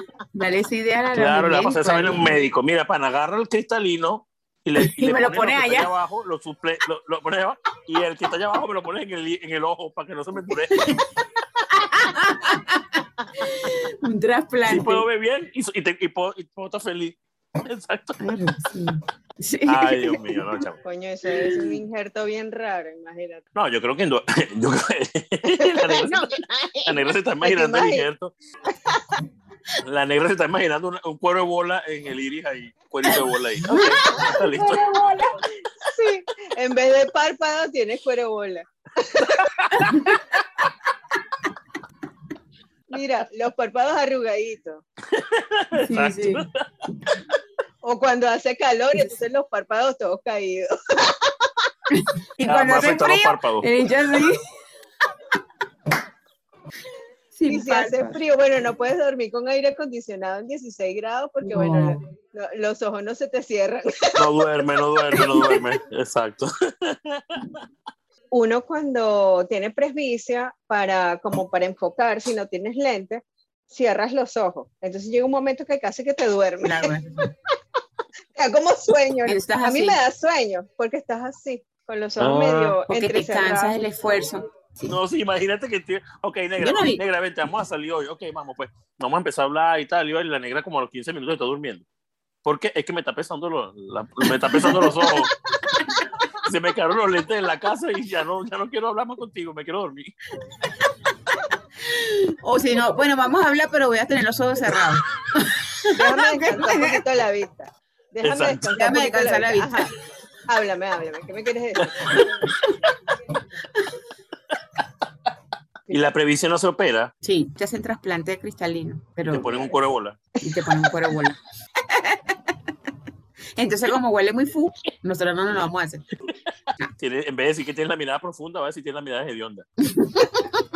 darle esa idea a la Claro, le vamos a hacer saber a un ahí. médico. Mira, pan, agarra el cristalino y, le, Y le me lo pone allá. abajo, lo, suple, lo, lo pone allá abajo, y el que está allá abajo me lo pone en el, en el ojo para que no se me endurezca. Un trasplante. Así puedo ver bien y, y, te- y puedo, y puedo estar feliz. Exacto. Claro, sí. Sí. Ay, Dios mío, no, chavo. Coño, eso es un injerto bien raro, imagínate. No, yo creo que, no- yo creo que la, negra, No, se- la negra se está imaginando el injerto. La negra se está imaginando un cuero de bola en el iris ahí, cuerito de bola ahí. Ok, está listo. sí, en vez de párpado tienes cuero bola. Mira, los párpados arrugaditos. Sí, sí. O cuando hace calor, entonces los párpados todos caídos. Y Ah, cuando hace frío, párpados. el hincha así. Y Sin si hace frío, bueno, no puedes dormir con aire acondicionado en 16 grados porque, No. bueno, lo- los ojos no se te cierran. No duerme, no duerme, no duerme. Exacto. Uno cuando tiene presbicia, para, como para enfocar, si no tienes lente, cierras los ojos. Entonces llega un momento que casi que te duermes. Claro, Te da como sueño. A mí me da sueño porque estás así, con los ojos Ah, medio porque te cansas el esfuerzo. Sí. No, sí, imagínate que. te- Ok, negra, no vi. negra, vente, vamos a salir hoy. Ok, vamos, pues. Vamos a empezar a hablar y tal. Y la negra, como a los 15 minutos, está durmiendo. Porque es que me está pesando, lo- la- me está pesando los ojos. Se me quedaron los lentes en la casa y ya no, ya no quiero hablar más contigo, me quiero dormir. O si no, bueno, vamos a hablar, pero voy a tener los ojos cerrados. Déjame descansar un poquito la vista. Déjame Exacto. descansar, Déjame la vista. Háblame, háblame. ¿Qué me quieres decir? Y la previsión no se opera, Sí, te hacen trasplante cristalino, pero te ponen un cuero de bola. y te ponen un cuero de bola. Entonces, como huele muy fu, nosotros no nos lo vamos a hacer. Tiene- en vez de decir que tienes la mirada profunda, va a decir que tienes la mirada hedionda.